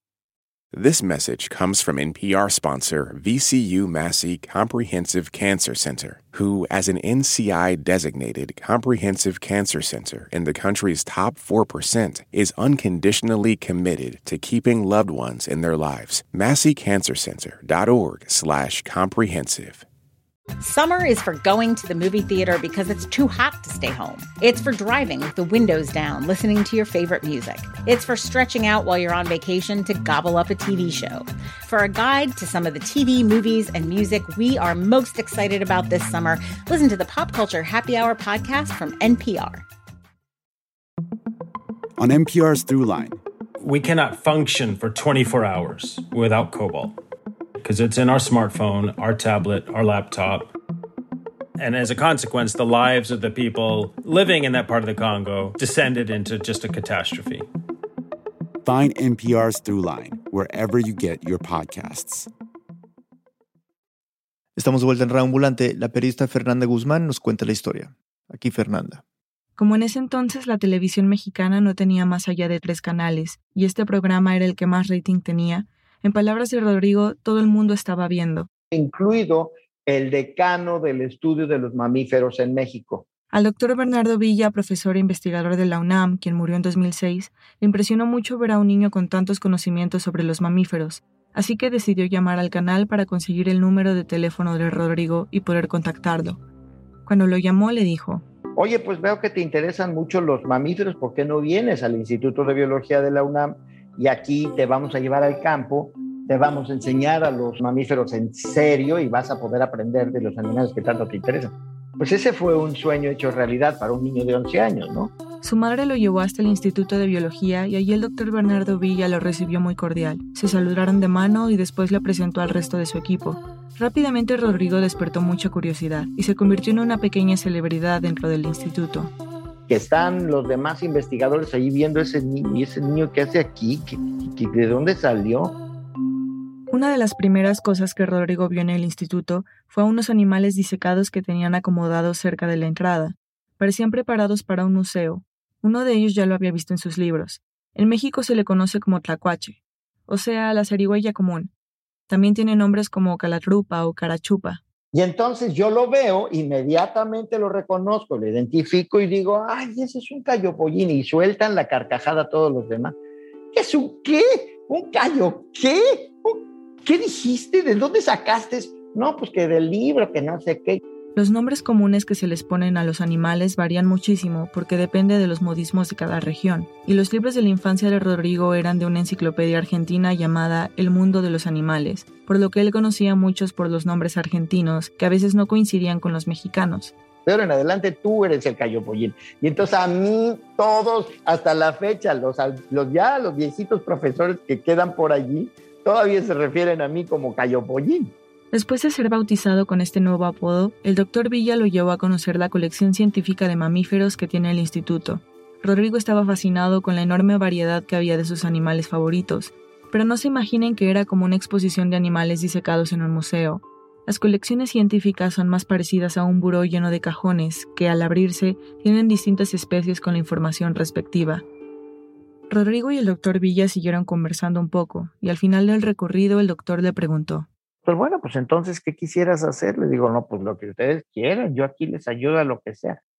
This message comes from NPR sponsor VCU Massey Comprehensive Cancer Center, who, as an NCI designated comprehensive cancer center in the country's top 4%, is unconditionally committed to keeping loved ones in their lives. MasseyCancerCenter.org slash comprehensive. Summer is for going to the movie theater because it's too hot to stay home. It's for driving with the windows down, listening to your favorite music. It's for stretching out while you're on vacation to gobble up a TV show. For a guide to some of the TV, movies, and music we are most excited about this summer, listen to the Pop Culture Happy Hour podcast from NPR. On NPR's Throughline, we cannot function for 24 hours without cobalt because it's in our smartphone, our tablet, our laptop. And as a consequence, the lives of the people living in that part of the Congo descended into just a catastrophe. Find NPR's Throughline wherever you get your podcasts. Estamos de vuelta en Ambulante. La periodista Fernanda Guzmán nos cuenta la historia. Aquí Fernanda. Como en ese entonces la televisión mexicana no tenía más allá de tres canales, y este programa era el que más rating tenía, en palabras de Rodrigo, todo el mundo estaba viendo. Incluido el decano del estudio de los mamíferos en México. Al doctor Bernardo Villa, profesor e investigador de la UNAM, quien murió en 2006, le impresionó mucho ver a un niño con tantos conocimientos sobre los mamíferos, así que decidió llamar al canal para conseguir el número de teléfono de Rodrigo y poder contactarlo. Cuando lo llamó le dijo, Oye, pues veo que te interesan mucho los mamíferos, ¿por qué no vienes al Instituto de Biología de la UNAM y aquí te vamos a llevar al campo, te vamos a enseñar a los mamíferos en serio y vas a poder aprender de los animales que tanto te interesan. Pues ese fue un sueño hecho realidad para un niño de 11 años, ¿no? Su madre lo llevó hasta el Instituto de Biología y allí el doctor Bernardo Villa lo recibió muy cordial. Se saludaron de mano y después le presentó al resto de su equipo. Rápidamente Rodrigo despertó mucha curiosidad y se convirtió en una pequeña celebridad dentro del instituto que están los demás investigadores ahí viendo ese niño ese niño que hace aquí, de dónde salió. Una de las primeras cosas que Rodrigo vio en el instituto fue a unos animales disecados que tenían acomodados cerca de la entrada. Parecían preparados para un museo. Uno de ellos ya lo había visto en sus libros. En México se le conoce como tlacuache, o sea, la zarigüeya común. También tiene nombres como calatrupa o carachupa. Y entonces yo lo veo, inmediatamente lo reconozco, lo identifico y digo, ay, ese es un callo pollín. Y sueltan la carcajada a todos los demás. ¿Qué es un qué? ¿Un callo qué? ¿Qué dijiste? ¿De dónde sacaste? No, pues que del libro, que no sé qué. Los nombres comunes que se les ponen a los animales varían muchísimo porque depende de los modismos de cada región, y los libros de la infancia de Rodrigo eran de una enciclopedia argentina llamada El mundo de los animales, por lo que él conocía muchos por los nombres argentinos que a veces no coincidían con los mexicanos. Pero en adelante tú eres el Cayopollín. Y entonces a mí todos, hasta la fecha, los, ya los viejitos profesores que quedan por allí, todavía se refieren a mí como Cayopollín. Después de ser bautizado con este nuevo apodo, el doctor Villa lo llevó a conocer la colección científica de mamíferos que tiene el instituto. Rodrigo estaba fascinado con la enorme variedad que había de sus animales favoritos, pero no se imaginen que era como una exposición de animales disecados en un museo. Las colecciones científicas son más parecidas a un buró lleno de cajones que al abrirse tienen distintas especies con la información respectiva. Rodrigo y el doctor Villa siguieron conversando un poco, y al final del recorrido el doctor le preguntó. Pues bueno, pues entonces, ¿qué quisieras hacer? Le digo, no, pues lo que ustedes quieran, yo aquí les ayudo a lo que sea.